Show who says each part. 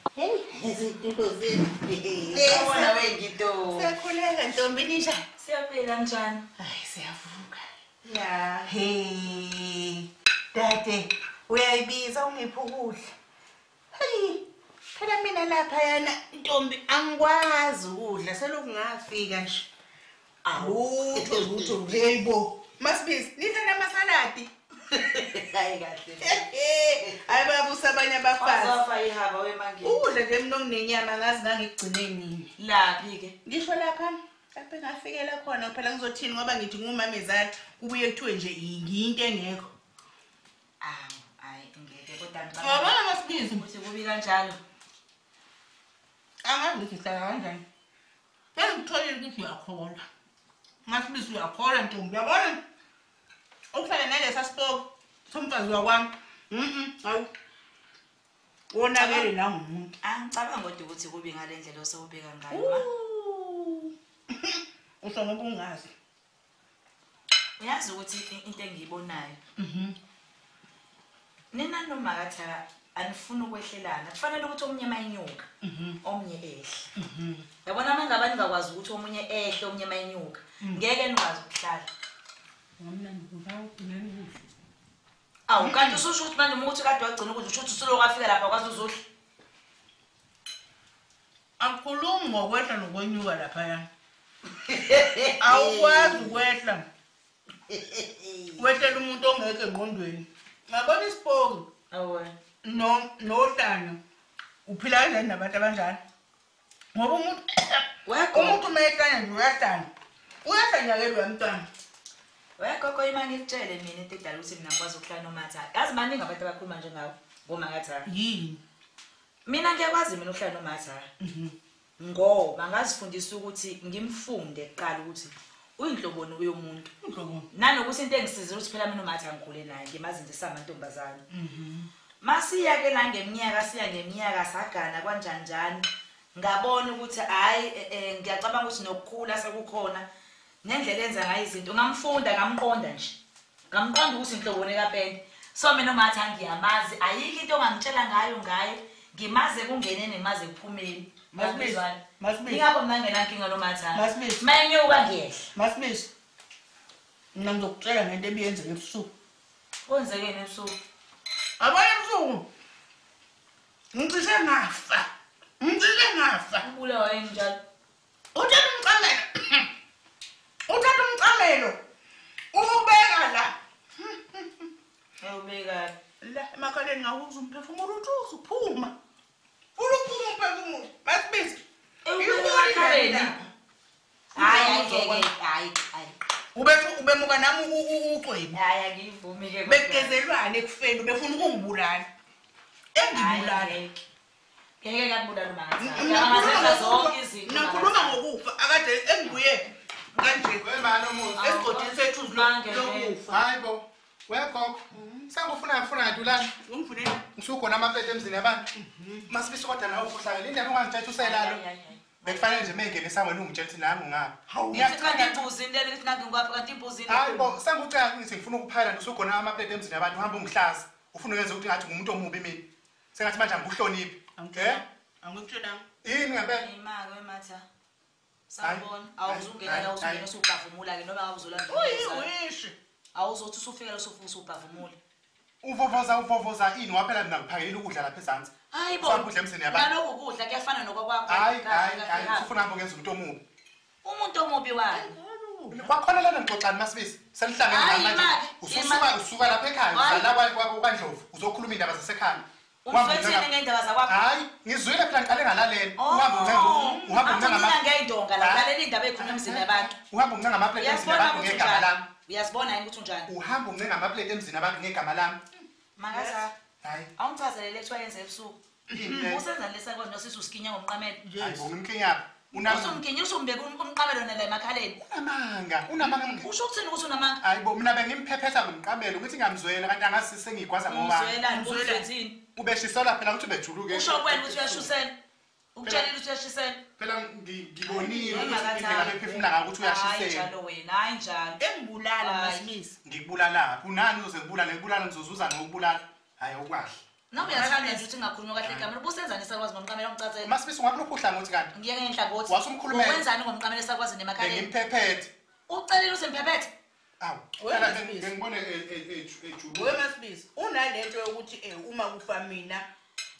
Speaker 1: Hey, izitulo zethu.
Speaker 2: Sawubona wey'ngitosi.
Speaker 1: Siyakhuleka ntombi nisha.
Speaker 2: Siyaphila njani?
Speaker 1: Hayi siyavuka.
Speaker 2: Ya.
Speaker 1: Hey, dade, uyayibiza ungiphi ukudla? Hey, phela mina lapha yana ntombi angikwazi ukudla selokhu ngafika nje. Awutho lutho yebo. Masibizi, nidla namasaladi.
Speaker 2: Hayi kahle.
Speaker 1: Hayi babusa abanye abafazi.
Speaker 2: Wazafa ihaba wemangeni.
Speaker 1: Ukudla nje mina okunenyama ngazi ngangikugcine nini.
Speaker 2: Laphi ke?
Speaker 1: ngisho lapha lapha engafikela khona phela ngizothini ngoba ngithi ngumamezathu kubuye kuthiwe nje ngiyinto engekho
Speaker 2: Awu, hayi ngeke kodwa
Speaker 1: ngiyabona ngasibizi
Speaker 2: ukuthi kubi kanjalo.
Speaker 1: angazi ukuthi hlala kanjani engitholile ukuthi uyakholwa ngasibizi uyakholwa ntombi uyabona? Ukuhlala nalesa sipoko somfazi wakwami mhm hawu. Wonakele nangumuntu
Speaker 2: Angicabanga kodwa ukuthi kubi ngale ndlela osewubika ngayo ma.
Speaker 1: usho ngoba ungazi.
Speaker 2: Uyazi ukuthi into engiyibonayo.
Speaker 1: mhm
Speaker 2: Nina noma kathaka anifuni ukwehlelana. Kufanele ukuthi omunye mayinyuka,
Speaker 1: mhm
Speaker 2: omunye ehle.
Speaker 1: mhm
Speaker 2: Yabona mangaba ningakwazi ukuthi omunye ehle omunye mayinyuka. Ngeke nikwazi ukuhlala. Awu kanti ususho ukuthi manje uma uthi kade wagcina ukudla usho ukuthi usuloku afika lapha kwazi uzudla.
Speaker 1: Akukhulumi ngokwehla nokwenyuka laphaya. Awukwazi ukwehla. Wehlela umuntu ongekho engqondweni. Ngabona isipoki
Speaker 2: Awu.
Speaker 1: No nohlanya. Uphila kanjani nabantu abanjani? Ngoba umuntu umuntu mayehlanya nje uyahlanya. Uyahlanyakelwa umntwana.
Speaker 2: Wego ima ngikutshele mina into edala ukuthi mina ngikwazi ukuhlala nomatha. Yazi maningi abantu abakhuluma njengawe ngoma ngathana.
Speaker 1: Yini?
Speaker 2: Mina ngiyakwazi mina ukuhlala nomatha.
Speaker 1: Mhm.
Speaker 2: Ngoba ngazifundisa ukuthi ngimfunde kuqala ukuthi uyinhloboni uyomuntu.
Speaker 1: Uhlobo.
Speaker 2: Nanokuthi into engisizile ukuthi phela mina umatha ngikhule naye ngimazi nje samantombazane. Masiya ke la ngeminyaka siya ngeminyaka sagana kanjani njani ngabona ukuthi hayi eh, eh, ngiyacabanga ukuthi nokukhula sekukhona nendlela enza ngayo izinto. Ngamfunda ngamqonda nje. Ngamqonda ukuthi inhlobone kapende. So mina umathi angiyamazi ayikho into ongangitshela ngayo ngayo. Ngimaze kungene nemaze kuphumeni ingakho mina ngenankinga nomathana mayenyuka ngiyehla.
Speaker 1: Masibisi. Mina ngizokutshela ngento ebiyenzeka ebusuku.
Speaker 2: kwenzekeni ebusuku
Speaker 1: Abanye ebusuku. Ngicishe ngafa. Ngicishe ngafa.
Speaker 2: ubulewa yini njalo
Speaker 1: uthatha umcamelo uthatha umcamelo ubeka la
Speaker 2: ewubeka
Speaker 1: la emakhaleni ngawuza umphefumulo uthi uzuphuma funa uphuma umphefumulo basibizi
Speaker 2: ewubeka emakhaleni hayi angeke hayi hayi
Speaker 1: ubemuka nami ucwebu bekugezelwane ekufeni befuna ukungibulala. Engibulala.
Speaker 2: Ngeke ngakubulala umangnakhuluma
Speaker 1: ngokufa. akade engibuye kanje esigodini sethu lokufa
Speaker 3: wegogo sengifunayo mfunayo dulani.
Speaker 1: Ungifuneni
Speaker 3: ngisukhona amapleti emzini yabantu mhm. masibisi kodwa nawe ufuhlakele. Indaba ungangitshetshuselalo bekufanele nje mengene wena ungitshela ukuthi nami ungaphi.
Speaker 2: Kanti imbuzini leli lithi nange ngwaphi kanti imbuzini
Speaker 3: hayi bo sengucela ngithi ngifuna ukuphayela nje usukhona amapleti emzini yabantu uhambe ungihlaza ufuna ukwenza ukuthi ngathi ngumuntu omubi mina. Sengathi manje angikuhloniphi eh?
Speaker 1: Angikutshelanga
Speaker 3: yini ngempela?
Speaker 2: Imake wematha sawubona.
Speaker 3: Hayi,
Speaker 2: awuzungena
Speaker 3: hayi,
Speaker 2: la uzungena
Speaker 3: hayi.
Speaker 2: usubhavumula-ke noma awuzolanda
Speaker 1: uyiwishi
Speaker 2: awuzothi usufikela usufusa ubhavumule
Speaker 3: uvovoza uvovoza ini waphela mina ngiphakelile ukudla lapha ezansi.
Speaker 2: Hayi bo
Speaker 3: Sakudla emzini yabantu.
Speaker 2: nalokhu kudla kuyafana nokwakwakho
Speaker 3: hayi hayi hayi ufuna uhambe ungenza umuntu omubi.
Speaker 2: Umuntu omubi wani?
Speaker 3: Kwakhona lana ngixoxani masibisi. Nami manje ususuka usuka lapha ekhaya uzala kwa- kwa- kwandlovu uzokhuluma indaba zasekhaya. Uncenga-
Speaker 2: ngendaba zakwakho?
Speaker 3: Hayi ngizwile phela ngiqale ngalalela uhambe uhambe
Speaker 2: ngeyindonga la lalela indaba ey'khuluma emzini yabantu.
Speaker 3: Uhambe uncenga amapleti emzini
Speaker 2: uyasibona
Speaker 3: abantu
Speaker 2: ukuthi
Speaker 3: ngegama lami.
Speaker 2: Uyasibona yini ukuthi unjani?
Speaker 3: Uhambe uncenga amapleti emzini abantu ngegama lami
Speaker 2: makaza
Speaker 3: hayi
Speaker 2: awungichazelele kuthiwa yenze ebusuku.
Speaker 3: Yini?
Speaker 2: usenza lesekona nosithi usikinya ngomqamelo
Speaker 3: hayi bo ngimkinyaphi unamanga.
Speaker 2: Usumginya usumbeke umqamelo nala emakhaleni.
Speaker 3: Unamanga
Speaker 2: usho ukuthini ukuthi unamanga?
Speaker 3: Hayi bo mina bengimphephetha ngomqamelo ukuthi ngamzwela kanti angasi sengigwaza ngobani
Speaker 2: umzwelani umzwethini
Speaker 3: ubeshiselwa phela ukuthi ubejuluke.
Speaker 2: Usho kwena ukuthi uyashusela ukutshelile ukuthi uyashisela
Speaker 3: phela ngi- ngibonile ukuthi
Speaker 2: Ungakathandi.
Speaker 3: indlela bephefumula ngayo ukuthi
Speaker 2: Hayi
Speaker 3: uyashisela
Speaker 2: njalo wena hayi njalo.
Speaker 1: Engibulala
Speaker 2: Hayi.
Speaker 1: masimisi.
Speaker 3: Ngikubulalaphi unani uze ngibulale? Ngibulala ngizozuza ngokubulala hhayi okwahle
Speaker 2: noma uyathanda nje ukuthi ngingakhuluma kahle egameni ubusenzani esakwazi ngomqamela ongicacela
Speaker 3: masibisi ungakulokhu uhlangothi kanti?
Speaker 2: Ngiye ngenhlangothi
Speaker 3: Wasumkhulumela?
Speaker 2: wenzani ngomqamela esakwazi nemakhaleni?
Speaker 3: Bengimphephete.
Speaker 2: Ucelile uthi mphephethe.
Speaker 3: Awu.
Speaker 1: Wena
Speaker 3: phela
Speaker 1: Sibisi.
Speaker 3: bengibone ejulu
Speaker 1: we masibisi unalento yokuthi um uma kufa mina